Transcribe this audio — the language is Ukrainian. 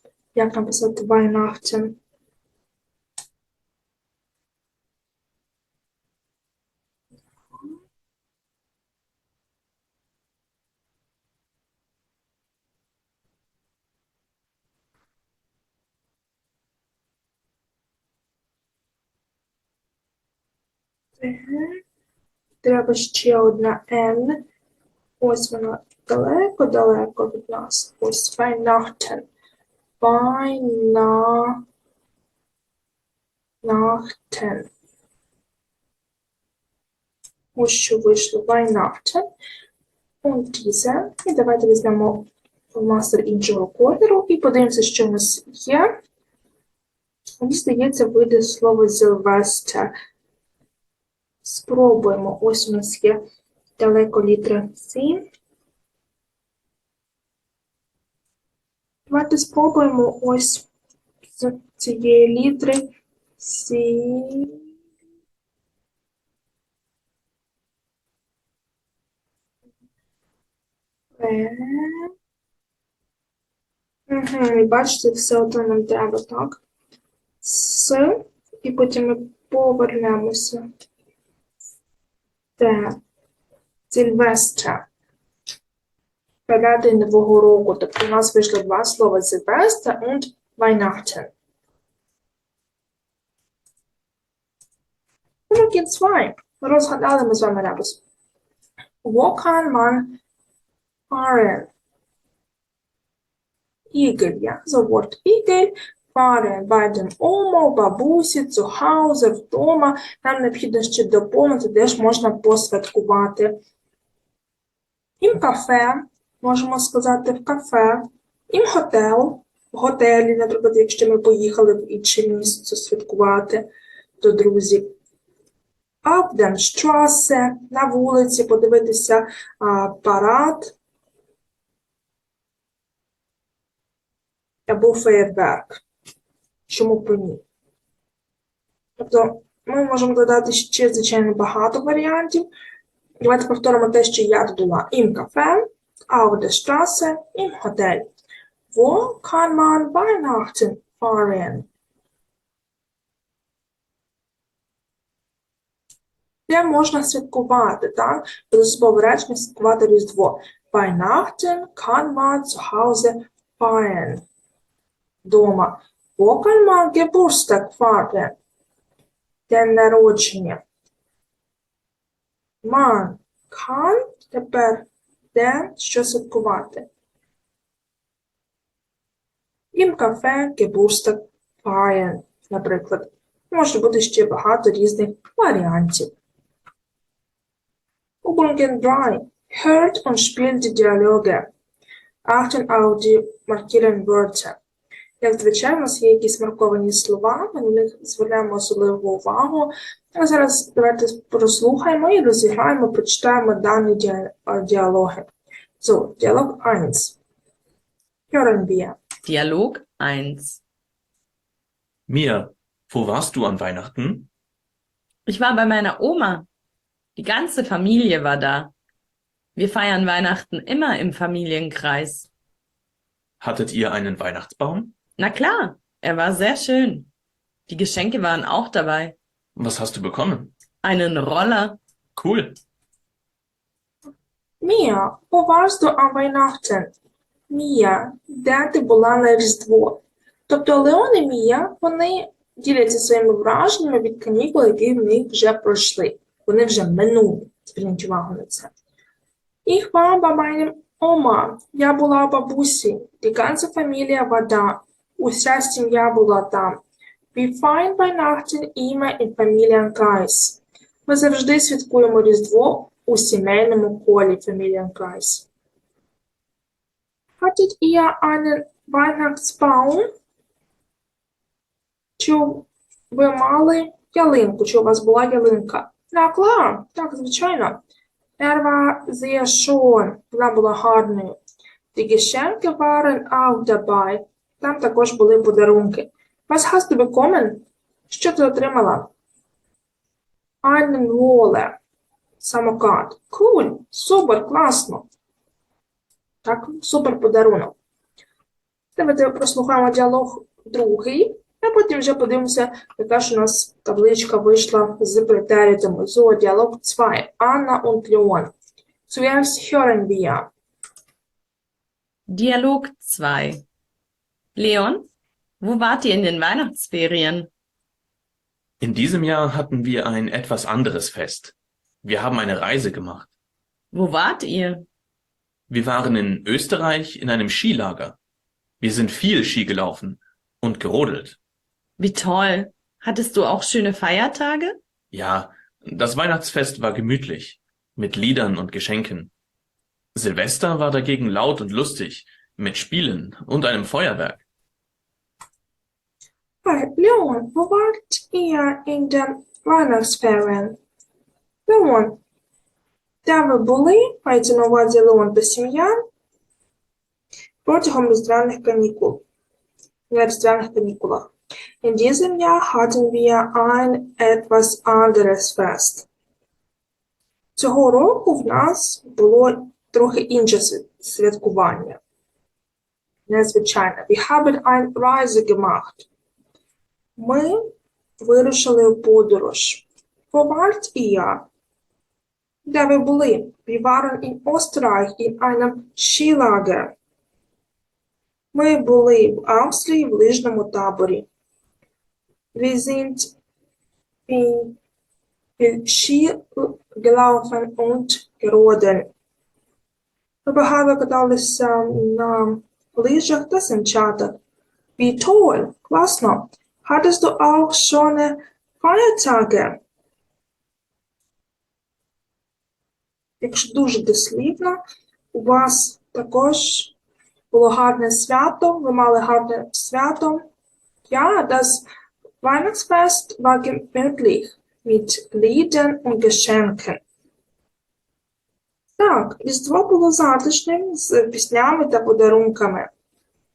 Як написати Weihnachten. Мгм. Треба ще одна N. Ось вона далеко-далеко від нас. Ось Weihnachten. Weihnachten. Ось що вийшло Weihnachten. Und diese. І давайте візьмемо мастер іншого кольору і подивимося, що в нас є. Мені здається, вийде слово Сильвестр. Спробуємо. Ось у нас є далеко літера C. Давайте спробуємо ось з цієї літери C. Е. Угу, бачите, все одно нам треба, так? С, і потім ми повернемося. Це Сильвестра. Переди Нового року. Тобто у нас вийшло два слова Сильвестра und Weihnachten. Урок 2. Розгадали ми з вами ребус. Wo kann man fahren? Ігель. Я за word Ігель. Fahren bei у бабусі, zu Hause, вдома. Нам необхідно ще доповнити, де ж можна посвяткувати. Ім кафе, можемо сказати в кафе, ім готел, в готелі, наприклад, якщо ми поїхали в інше місце святкувати до друзів. Auf dem Straße, на вулиці, подивитися а, парад або феєрверк. Чому б ні? Тобто ми можемо додати ще, звичайно, багато варіантів. Давайте повторимо те, що я додала. Im Café, auf der Straße, im Hotel. Wo kann man Weihnachten feiern? Де можна святкувати, так? Безособове речення святкувати Різдво. Weihnachten kann man zu Hause feiern. Дома. Wo kann man Geburtstag feiern? День народження. Man kann тепер те, що садкувати. Ім кафе, кебурста, паєн, наприклад. Може бути ще багато різних варіантів. Übungen 3. Hört und spielt die Dialoge. Achten auf die markierten Wörter. Як звичайно, у нас є якісь марковані слова, ми на них звернемо особливу увагу. А зараз давайте прослухаємо і розіграємо, прочитаємо дані діалоги. So, Dialog 1. Hören wir. Dialog 1. Mir, wo warst du an Weihnachten? Ich war bei meiner Oma. Die ganze Familie war da. Wir feiern Weihnachten immer im Familienkreis. Hattet ihr einen Weihnachtsbaum? Na klar, er war sehr schön. Die Geschenke waren auch dabei. Was hast du bekommen? Einen Roller. Cool. Mia, wo warst du an Weihnachten? Mia, де ти була на Різдво? Тобто Леон і Мія вони діляться своїми враженнями від канікул, які в них вже пройшли. Вони вже минули, зверніть увагу на це. Ich war bei meinem Oma, я була бабусі, die ganze Familie war da. Уся сім'я була там. Wir feiern Weihnachten immer im Familienkreis. Ми завжди святкуємо Різдво у сімейному колі Familienkreis. Hattet ihr einen Weihnachtsbaum? Чи ви мали ялинку? Чи у вас була ялинка? На klar, так, звичайно. Er war sehr schön. Вона була гарною. Die Geschenke waren auch dabei. Там також були подарунки. Was hast du bekommen? Що ти отримала? Einen Roller. Самокат. Cool. Супер, класно. Так, супер подарунок. Давайте прослухаємо діалог другий, а потім вже подивимося, яка ж у нас табличка вийшла з претеритами. So, діалог 2. Анна und Leon. Zuerst hören wir. Dialog 2. Leon, wo wart ihr in den Weihnachtsferien? In diesem Jahr hatten wir ein etwas anderes Fest. Wir haben eine Reise gemacht. Wo wart ihr? Wir waren in Österreich in einem Skilager. Wir sind viel Ski gelaufen und gerodelt. Wie toll. Hattest du auch schöne Feiertage? Ja, das Weihnachtsfest war gemütlich, mit Liedern und Geschenken. Silvester war dagegen laut und lustig, mit Spielen und einem Feuerwerk. Hi, Leon, wo wart ihr in den Weihnachtsferien? Leon, де ви були, мається на увазі Леон та сім'я, протягом різдвяних канікул. На різдвяних канікулах. In diesem Jahr hatten wir ein etwas anderes Fest. Цього року в нас було трохи інше святкування. Незвичайне. Wir haben ein Reise gemacht. Ми вирушили в подорож. Wo wart ihr? Де ви були? Wir waren in Österreich in einem. Ми були в Австрії в лижному таборі. Wir in, in und geroden. Ми багато каталися на лижах та санчатах. Wie! Класно! Hattest du auch schöne Feiertage? Якщо дуже дослівно, у вас також було гарне свято, ви мали гарне свято. Ja, das Weihnachtsfest war gemütlich mit Liedern und Geschenken. Так, Різдво було затишним з піснями та подарунками.